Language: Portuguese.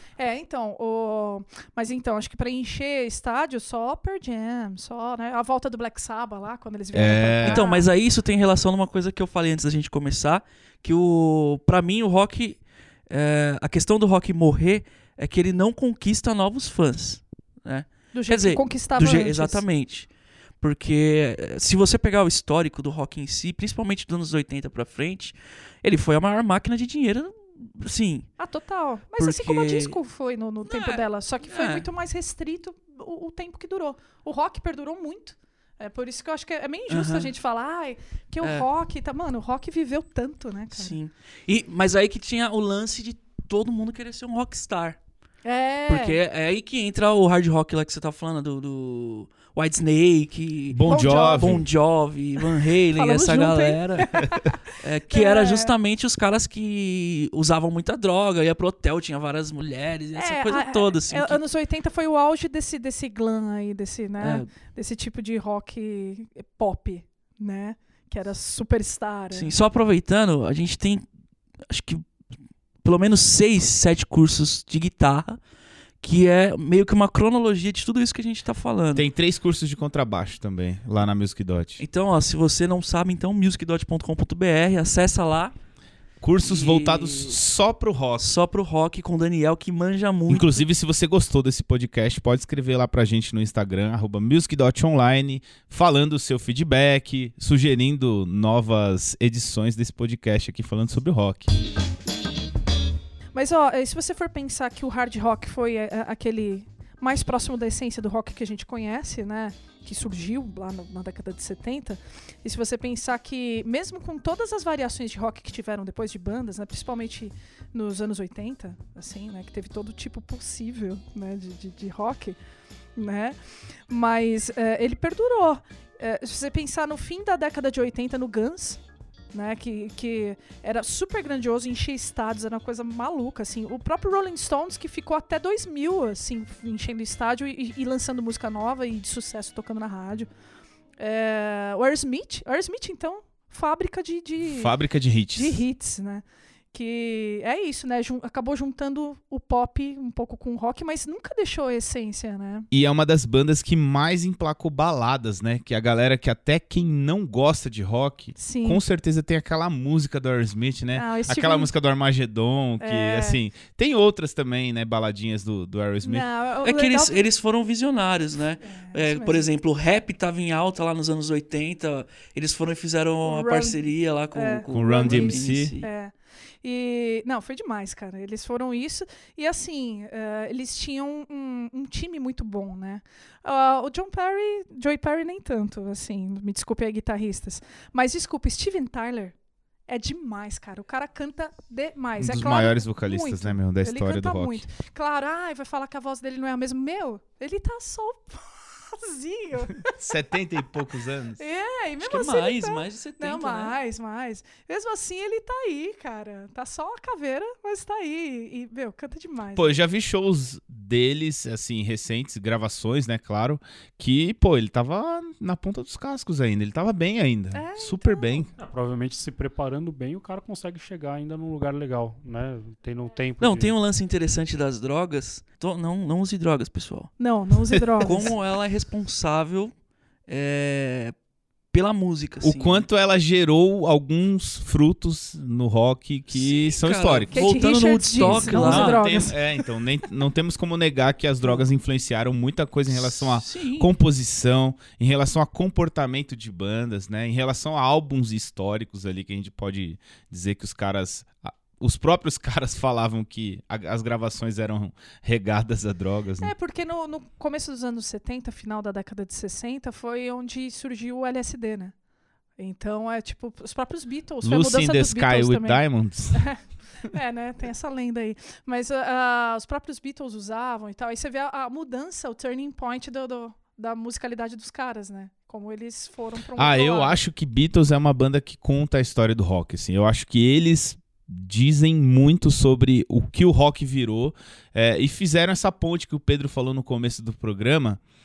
É, então, o... mas então, acho que pra encher estádio só Pearl Jam, só, né? A volta do Black Sabbath lá, quando eles vieram É. pra cá. Então, mas aí isso tem relação numa coisa que eu falei antes da gente começar, que o para mim o rock é, a questão do rock morrer é que ele não conquista novos fãs, né? Do jeito dizer, que conquistava Do je- antes. exatamente. Porque eh, se você pegar o histórico do rock em si, principalmente dos anos 80 pra frente, ele foi a maior máquina de dinheiro, sim. Ah, total. Mas assim Porque- como a disco foi no, no tempo É, dela, só que foi é. muito mais restrito o, o tempo que durou. O rock perdurou muito. É por isso que eu acho que é meio injusto a Aham. gente falar ai, que É. o rock tá. Mano, o rock viveu tanto, né, cara? Sim. E mas aí que tinha o lance de todo mundo querer ser um rockstar. É. Porque é aí que entra o hard rock lá que você tá falando, do, do White Snake, Bon Bon Jovi. Bon Jovi, Van Halen, Falamos essa junto, hein? galera. É, que era É. justamente os caras que usavam muita droga, ia pro hotel, tinha várias mulheres, essa É, coisa a- toda, assim. é, que- Anos 80 foi o auge desse, desse glam aí, desse, né? é, Desse tipo de rock pop, né? Que era superstar. Sim, só aproveitando, a gente tem acho que pelo menos seis, sete cursos de guitarra, que é meio que uma cronologia de tudo isso que a gente tá falando. Tem três cursos de contrabaixo também, lá na Music Dot. Então, ó, se você não sabe, então musicdot.com.br, acessa lá, Cursos E- voltados só pro rock. só pro rock com o Daniel, que manja muito. Inclusive, se você gostou desse podcast, pode escrever lá pra gente no Instagram, arroba music.online, falando o seu feedback, sugerindo novas edições desse podcast aqui falando sobre rock. Mas, ó, eh, se você for pensar que o hard rock foi eh, é, aquele mais próximo da essência do rock que a gente conhece, né? Que surgiu lá no- na década de 70. E se você pensar que, mesmo com todas as variações de rock que tiveram depois de bandas, né, principalmente nos anos 80, assim, né? Que teve todo tipo possível né, de, de, de rock, né? Mas é, ele perdurou. É, se você pensar no fim da década de 80, no Guns, né, que, que era super grandioso, enchia estádios, era uma coisa maluca, assim. O próprio Rolling Stones, que ficou até 2000, assim, enchendo estádio e, e lançando música nova e de sucesso tocando na rádio. É, o Aerosmith, Aerosmith, então, fábrica de... de Fábrica de hits. de hits, né? Que é isso, né? Jun- acabou juntando o pop um pouco com o rock, mas nunca deixou a essência, né? E é uma das bandas que mais emplacou baladas, né? Que a galera que até quem não gosta de rock, Sim. com certeza tem aquela música do Aerosmith, né? Ah, o Steven- Aquela música do Armagedon, que É. assim. Tem outras também, né? Baladinhas do, do Aerosmith. Não, o É que legal- eles, eles foram visionários, né? É, isso por mesmo. exemplo, o rap tava em alta lá nos anos 80. Eles foram e fizeram uma Run- parceria lá com, é. Com o Run DMC. É. E, não, foi demais, cara. Eles foram isso. E assim, eh, eles tinham um, um time muito bom, né? Ah, o John Perry, Joey Perry nem tanto, assim, me desculpe aí, guitarristas. Mas desculpa, Steven Tyler é demais, cara. O cara canta um demais. dos é claro, maiores vocalistas, muito. né, meu? Da ele história do canta rock. muito. Claro, ai, vai falar que a voz dele não é a mesma. Meu, ele tá só sozinho. 70 e poucos anos. É, e Acho mesmo que é assim ele mais, um tá- mais de 70, não, né? mais, mais. Mesmo assim, ele tá aí, cara. Tá só a caveira, mas tá aí. E, meu, canta demais. Pô, eu já vi shows deles, assim, recentes, gravações, né, claro, que, pô, ele tava na ponta dos cascos ainda, ele tava bem ainda, É, super bem. Ah, provavelmente se preparando bem, o cara consegue chegar ainda num lugar legal, né? Tem um tempo. Não, de- tem um lance interessante das drogas. Tô- não, não use drogas, pessoal. Não, não use drogas. Como ela é responsável é, pela música. O assim. quanto ela gerou alguns frutos no rock que Sim, são cara. históricos. Kate Voltando no Richards diz, Woodstock não use lá, Não, tem- drogas. é, então, nem- não temos como negar que as drogas influenciaram muita coisa em relação a Sim. composição, em relação a comportamento de bandas, né? Em relação a álbuns históricos ali que a gente pode dizer que os caras a- os próprios caras falavam que a- as gravações eram regadas a drogas, né? É, porque no, no começo dos anos 70, final da década de 60, foi onde surgiu o LSD, né? Então, é tipo, os próprios Beatles. foi a Lucy in mudança the dos Sky Beatles with também. né? Diamonds. É, né? Tem essa lenda aí. Mas ah, ah, os próprios Beatles usavam e tal. Aí você vê a, a mudança, o turning point do- do- da musicalidade dos caras, né? Como eles foram pra um Ah, outro eu lado. acho que Beatles é uma banda que conta a história do rock, assim. Eu acho que eles dizem muito sobre o que o rock virou é, e fizeram essa ponte que o Pedro falou no começo do programa